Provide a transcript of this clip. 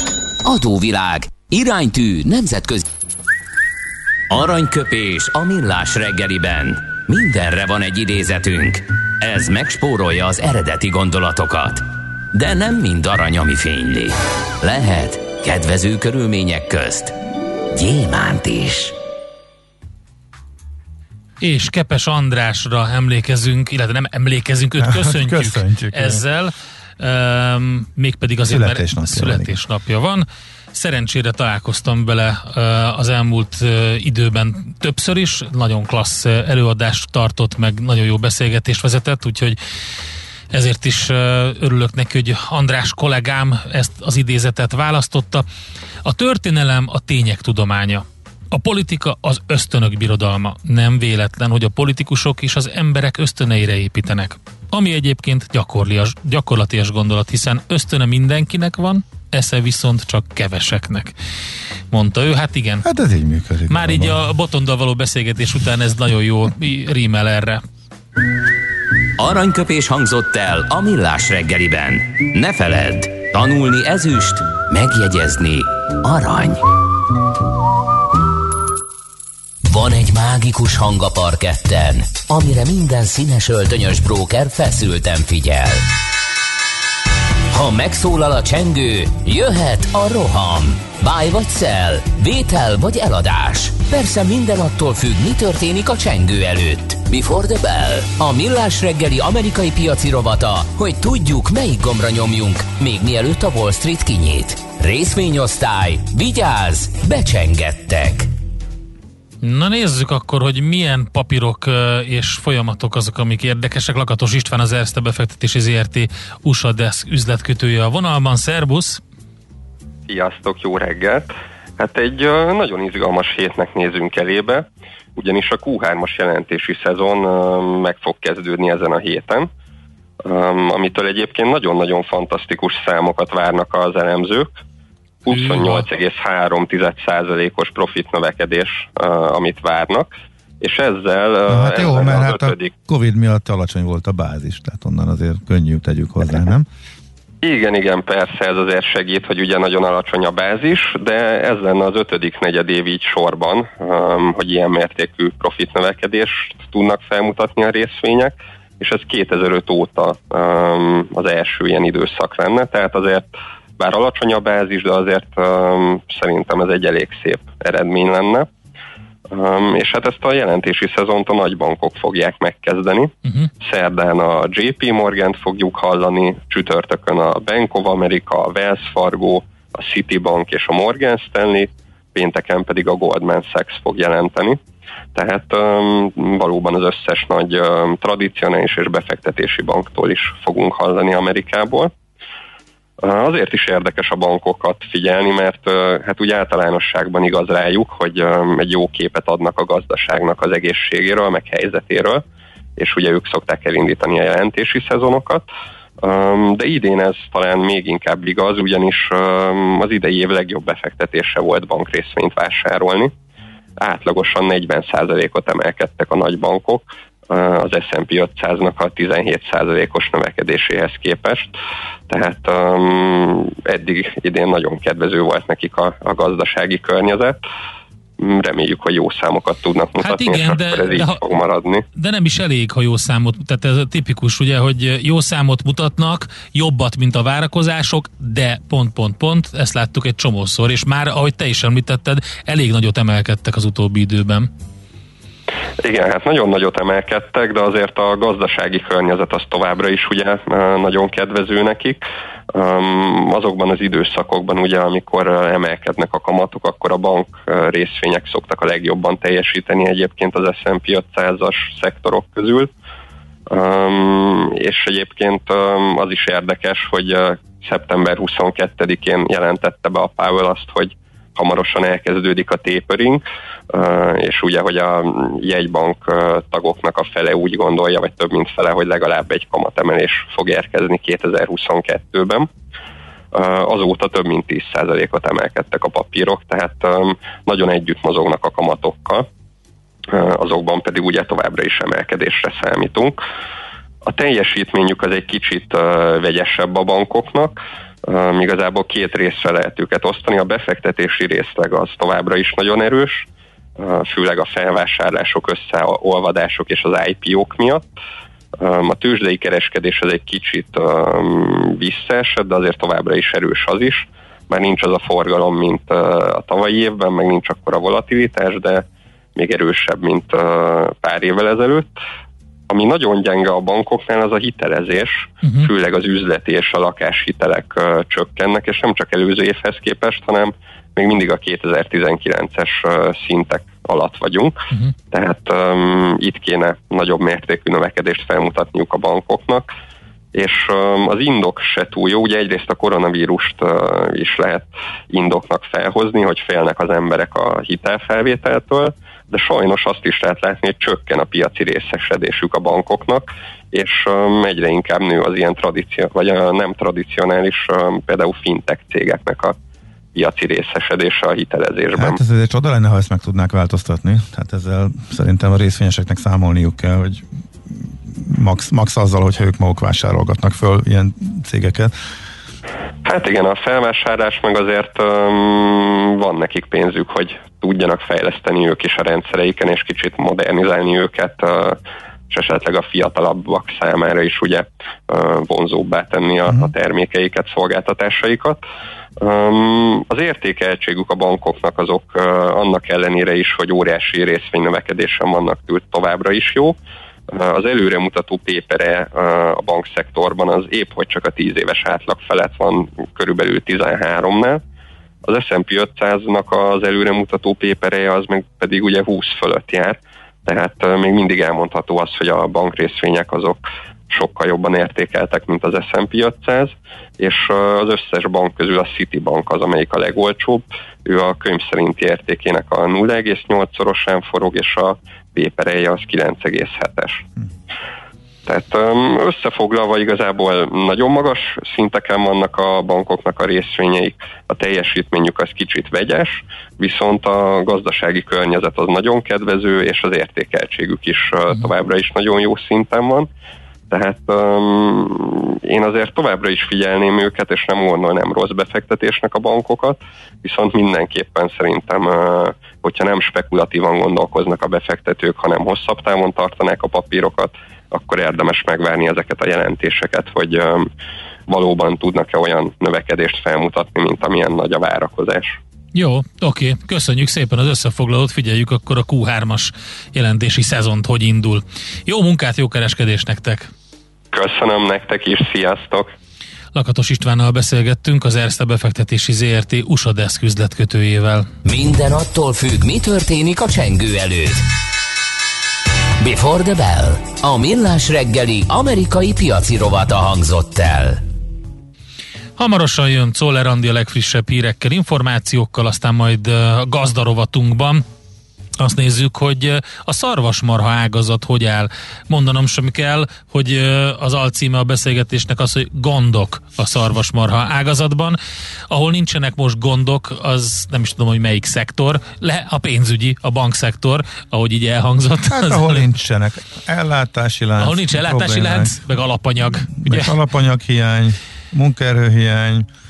Adóvilág, iránytű nemzetközi. Aranyköpés a millás reggeliben. Mindenre van egy idézetünk. Ez megspórolja az eredeti gondolatokat. De nem mind arany, ami fényli. Lehet kedvező körülmények közt gyémánt is. És Kepes Andrásra emlékezünk, illetve nem emlékezünk, őt köszöntjük, köszöntjük ezzel. um, mégpedig azért, Születésnapja mert születésnapja van. van. Szerencsére találkoztam bele uh, az elmúlt uh, időben többször is, nagyon klassz előadást tartott, meg nagyon jó beszélgetést vezetett, úgyhogy ezért is örülök neki, hogy András kollégám ezt az idézetet választotta. A történelem a tények tudománya. A politika az ösztönök birodalma. Nem véletlen, hogy a politikusok is az emberek ösztöneire építenek. Ami egyébként gyakorlias, gyakorlatias gondolat, hiszen ösztöne mindenkinek van, esze viszont csak keveseknek. Mondta ő, hát igen. Hát ez így működik. Már így a botondal való beszélgetés után ez nagyon jó rímel erre. Aranyköpés hangzott el a millás reggeliben. Ne feledd, tanulni ezüst, megjegyezni arany. Van egy mágikus hang a parketten, amire minden színes öltönyös bróker feszülten figyel. Ha megszólal a csengő, jöhet a roham. Báj vagy szel, vétel vagy eladás. Persze minden attól függ, mi történik a csengő előtt. Before the Bell. A millás reggeli amerikai piaci rovata, hogy tudjuk, melyik gombra nyomjunk, még mielőtt a Wall Street kinyit. Részvényosztály, vigyázz, becsengettek! Na nézzük akkor, hogy milyen papírok és folyamatok azok, amik érdekesek. Lakatos István az Erste befektetési ZRT USA Desk üzletkötője a vonalban. Szerbusz! Sziasztok, jó reggelt! Hát egy nagyon izgalmas hétnek nézünk elébe ugyanis a Q3-as jelentési szezon meg fog kezdődni ezen a héten, amitől egyébként nagyon-nagyon fantasztikus számokat várnak az elemzők. 28,3%-os profit növekedés, amit várnak, és ezzel... Na, hát ezzel jó, mert hát ötödik... a Covid miatt alacsony volt a bázis, tehát onnan azért könnyű tegyük hozzá, nem? Igen, igen, persze ez azért segít, hogy ugye nagyon alacsony a bázis, de ez lenne az ötödik negyed év így sorban, hogy ilyen mértékű profit növekedést tudnak felmutatni a részvények, és ez 2005 óta az első ilyen időszak lenne, tehát azért bár alacsony a bázis, de azért um, szerintem ez egy elég szép eredmény lenne. Um, és hát ezt a jelentési szezont a nagybankok fogják megkezdeni. Uh-huh. Szerdán a JP Morgan fogjuk hallani, csütörtökön a Bank of America, a Wells Fargo, a Citibank és a Morgan Stanley, pénteken pedig a Goldman Sachs fog jelenteni. Tehát um, valóban az összes nagy um, tradicionális és befektetési banktól is fogunk hallani Amerikából. Azért is érdekes a bankokat figyelni, mert hát úgy általánosságban igaz rájuk, hogy egy jó képet adnak a gazdaságnak az egészségéről, meg helyzetéről, és ugye ők szokták elindítani a jelentési szezonokat. De idén ez talán még inkább igaz, ugyanis az idei év legjobb befektetése volt bankrészvényt vásárolni. Átlagosan 40%-ot emelkedtek a nagy bankok, az S&P 500-nak a 17%-os növekedéséhez képest. Tehát um, eddig idén nagyon kedvező volt nekik a, a gazdasági környezet reméljük, hogy jó számokat tudnak mutatni, hát igen, és de, akkor ez így de, fog maradni. De nem is elég, ha jó számot, tehát ez a tipikus, ugye, hogy jó számot mutatnak, jobbat, mint a várakozások, de pont, pont, pont, ezt láttuk egy csomószor, és már, ahogy te is említetted, elég nagyot emelkedtek az utóbbi időben. Igen, hát nagyon nagyot emelkedtek, de azért a gazdasági környezet az továbbra is ugye nagyon kedvező nekik. Azokban az időszakokban ugye, amikor emelkednek a kamatok, akkor a bank részvények szoktak a legjobban teljesíteni egyébként az S&P 500-as szektorok közül. És egyébként az is érdekes, hogy szeptember 22-én jelentette be a Powell azt, hogy hamarosan elkezdődik a tapering, és ugye, hogy a jegybank tagoknak a fele úgy gondolja, vagy több mint fele, hogy legalább egy kamatemelés fog érkezni 2022-ben. Azóta több mint 10%-ot emelkedtek a papírok, tehát nagyon együtt mozognak a kamatokkal, azokban pedig ugye továbbra is emelkedésre számítunk. A teljesítményük az egy kicsit vegyesebb a bankoknak, Um, igazából két részre lehet őket osztani. A befektetési részleg az továbbra is nagyon erős, uh, főleg a felvásárlások, összeolvadások és az IPO-k miatt. Um, a tőzsdei kereskedés az egy kicsit um, visszaesett, de azért továbbra is erős az is. Már nincs az a forgalom, mint uh, a tavalyi évben, meg nincs akkor a volatilitás, de még erősebb, mint uh, pár évvel ezelőtt. Ami nagyon gyenge a bankoknál, az a hitelezés, uh-huh. főleg az üzleti és a lakáshitelek uh, csökkennek, és nem csak előző évhez képest, hanem még mindig a 2019-es uh, szintek alatt vagyunk, uh-huh. tehát um, itt kéne nagyobb mértékű növekedést felmutatniuk a bankoknak, és um, az indok se túl jó, ugye egyrészt a koronavírust uh, is lehet indoknak felhozni, hogy félnek az emberek a hitelfelvételtől, de sajnos azt is lehet látni, hogy csökken a piaci részesedésük a bankoknak, és um, egyre inkább nő az ilyen tradíció, vagy a nem tradicionális, um, például fintech cégeknek a piaci részesedése a hitelezésben. Hát ez egy csoda lenne, ha ezt meg tudnák változtatni. Tehát ezzel szerintem a részvényeseknek számolniuk kell, hogy max, max azzal, hogyha ők maguk vásárolgatnak föl ilyen cégeket. Hát igen, a felvásárlás meg azért um, van nekik pénzük, hogy tudjanak fejleszteni ők is a rendszereiken, és kicsit modernizálni őket, és esetleg a fiatalabbak számára is ugye vonzóbbá tenni a, a termékeiket, szolgáltatásaikat. Az értékeltségük a bankoknak azok annak ellenére is, hogy óriási részvénynövekedésen vannak továbbra is jó, az előremutató pépere a bankszektorban az épp, hogy csak a 10 éves átlag felett van körülbelül 13-nál. Az S&P 500-nak az előremutató pépereje az meg pedig ugye 20 fölött jár, tehát még mindig elmondható az, hogy a bankrészvények azok sokkal jobban értékeltek, mint az S&P 500, és az összes bank közül a Citibank az, amelyik a legolcsóbb. Ő a könyv szerinti értékének a 0,8-szorosán forog, és a pépereje az 9,7-es. Hm. Tehát összefoglalva igazából nagyon magas szinteken vannak a bankoknak a részvényeik, a teljesítményük az kicsit vegyes, viszont a gazdasági környezet az nagyon kedvező, és az értékeltségük is hm. továbbra is nagyon jó szinten van. Tehát um, én azért továbbra is figyelném őket, és nem gondolnám rossz befektetésnek a bankokat, viszont mindenképpen szerintem, uh, hogyha nem spekulatívan gondolkoznak a befektetők, hanem hosszabb távon tartanák a papírokat, akkor érdemes megvárni ezeket a jelentéseket, hogy valóban tudnak-e olyan növekedést felmutatni, mint amilyen nagy a várakozás. Jó, oké, köszönjük szépen az összefoglalót, figyeljük akkor a Q3-as jelentési szezont, hogy indul. Jó munkát, jó kereskedés nektek! Köszönöm nektek is, sziasztok! Lakatos Istvánnal beszélgettünk az Erste befektetési ZRT USA Desk üzletkötőjével. Minden attól függ, mi történik a csengő előtt. Before the Bell. A millás reggeli amerikai piaci rovata hangzott el. Hamarosan jön Czoller Andi a legfrissebb hírekkel, információkkal, aztán majd gazdarovatunkban azt nézzük, hogy a szarvasmarha ágazat hogy áll. Mondanom sem kell, hogy az alcíme a beszélgetésnek az, hogy gondok a szarvasmarha ágazatban. Ahol nincsenek most gondok, az nem is tudom, hogy melyik szektor, le a pénzügyi, a bankszektor, ahogy így elhangzott. Hát az ahol nincsenek ellátási lánc. Ahol nincs ellátási lánc, meg alapanyag. Ugye? Meg alapanyaghiány, munkaerőhiány.